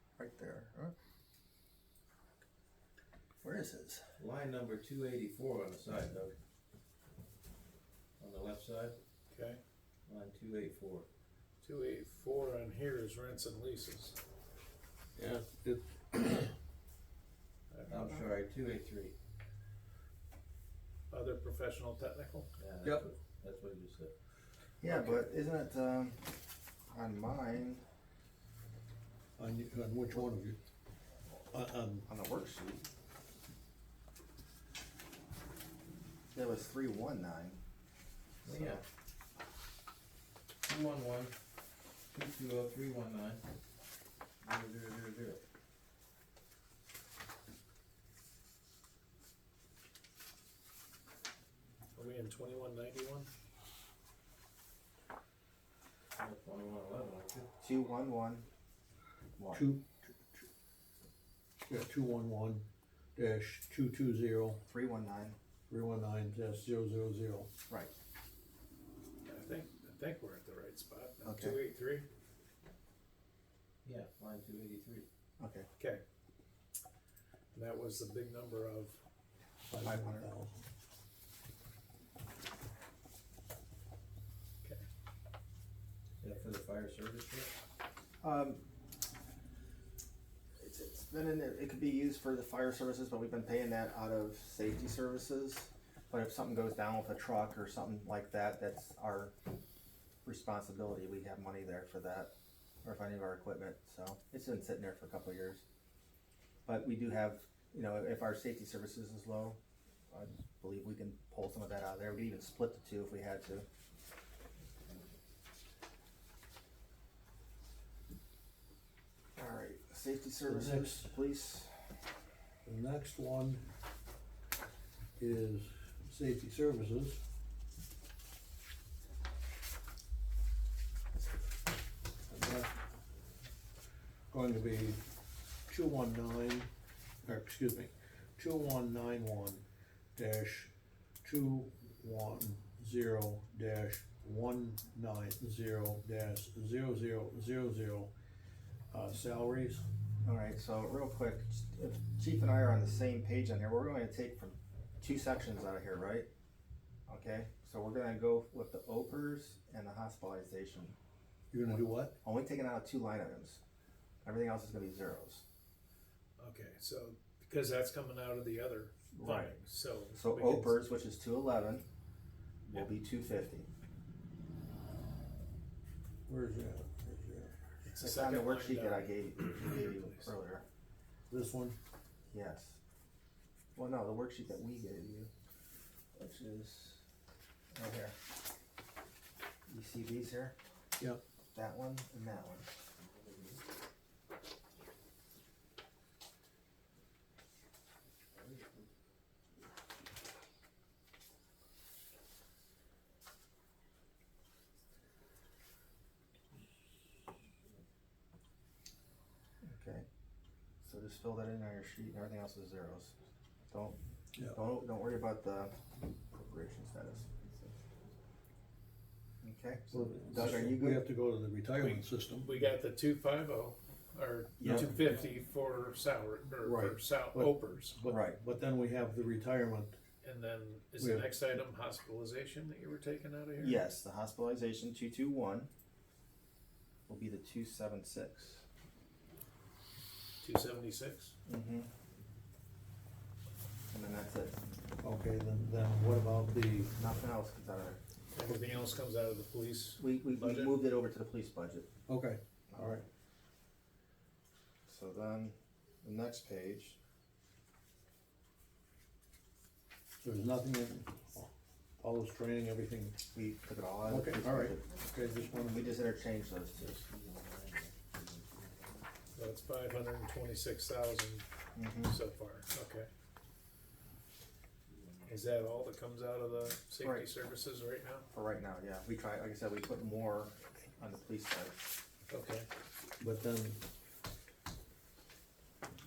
right there, huh? Where is this? Line number two eighty-four on the side, Doug. On the left side, Okay, line two eighty-four. two eight four on here is rents and leases. Yeah, it, I'm sorry, two eighty-three. Other professional technical, Yep. That's what you said. Yeah, but isn't it, um, on mine, on, you- on which one of you? On, on, on the worksheet? It was three one nine. Well, Yeah. Two one one, two two oh, three one nine, zero zero zero zero. are we in twenty-one ninety-one? That's twenty-one eleven, I think. Two one one. One. two, two- two- yeah, two one one dash two two zero, Three one nine, three one nine dash zero zero zero. right, I think, I think we're at the right spot, Okay. two eight three, Yeah, line two eighty-three. okay, okay. And That was the big number of, Five hundred. okay, Is that for the fire service truck? um. It's, it's been in there, it could be used for the fire services, but we've been paying that out of safety services. But if something goes down with a truck or something like that, that's our responsibility, we have money there for that, or if any of our equipment, so, it's been sitting there for a couple of years. But we do have, you know, if our safety services is low, I believe we can pull some of that out of there, we could even split the two if we had to. Alright, safety services, next- police, The next one is safety services. And that's Going to be two one nine, or excuse me, two one nine one dash two one zero dash one nine zero dash zero zero zero zero, uh, salaries. All right, so real quick, if Chief and I are on the same page on here, we're going to take from two sections out of here, right? Okay, so we're gonna go with the opers and the hospitalization, You're gonna do what? only taking out two line items. Everything else is gonna be zeros. okay, so, because that's coming out of the other Right. funding, so. So we can- opers, which is two eleven, will be two fifty. Where's that? Where's that? It's the It's on the second line worksheet that I down. gave, gave you earlier, This one? yes. Well, no, the worksheet that we gave you, which is, right here. You see these here? Yep. That one and that one. Okay, so just fill that in on your sheet and everything else is zeros. Don't, Yeah. don't, don't worry about the appropriation status. Okay, so Doug, are you We good? have to go to the retirement system. We got the two five oh, or Yeah. two fifty for salary, or for Right. sal, But- opers. but- Right. But then we have the retirement, And then, is We the have- next item hospitalization that you were taking out of here? Yes, the hospitalization two two one will be the two seven six. Two seventy-six? Mm-hmm. And then that's it, okay, then, then what about the, nothing else comes out of there. Everything else comes out of the police? We, we, we Budget? moved it over to the police budget. okay, all right. So then, the next page, So There's nothing in, all this training, everything, we took it all out of the okay, police all right, budget. okay, just wanted We to, just interchanged those two. That's five hundred and twenty-six thousand Mhm. so far, okay. Is that all that comes out of the safety Right. services right now? For right now, yeah, we tried, like I said, we put more on the police side. Okay. but then,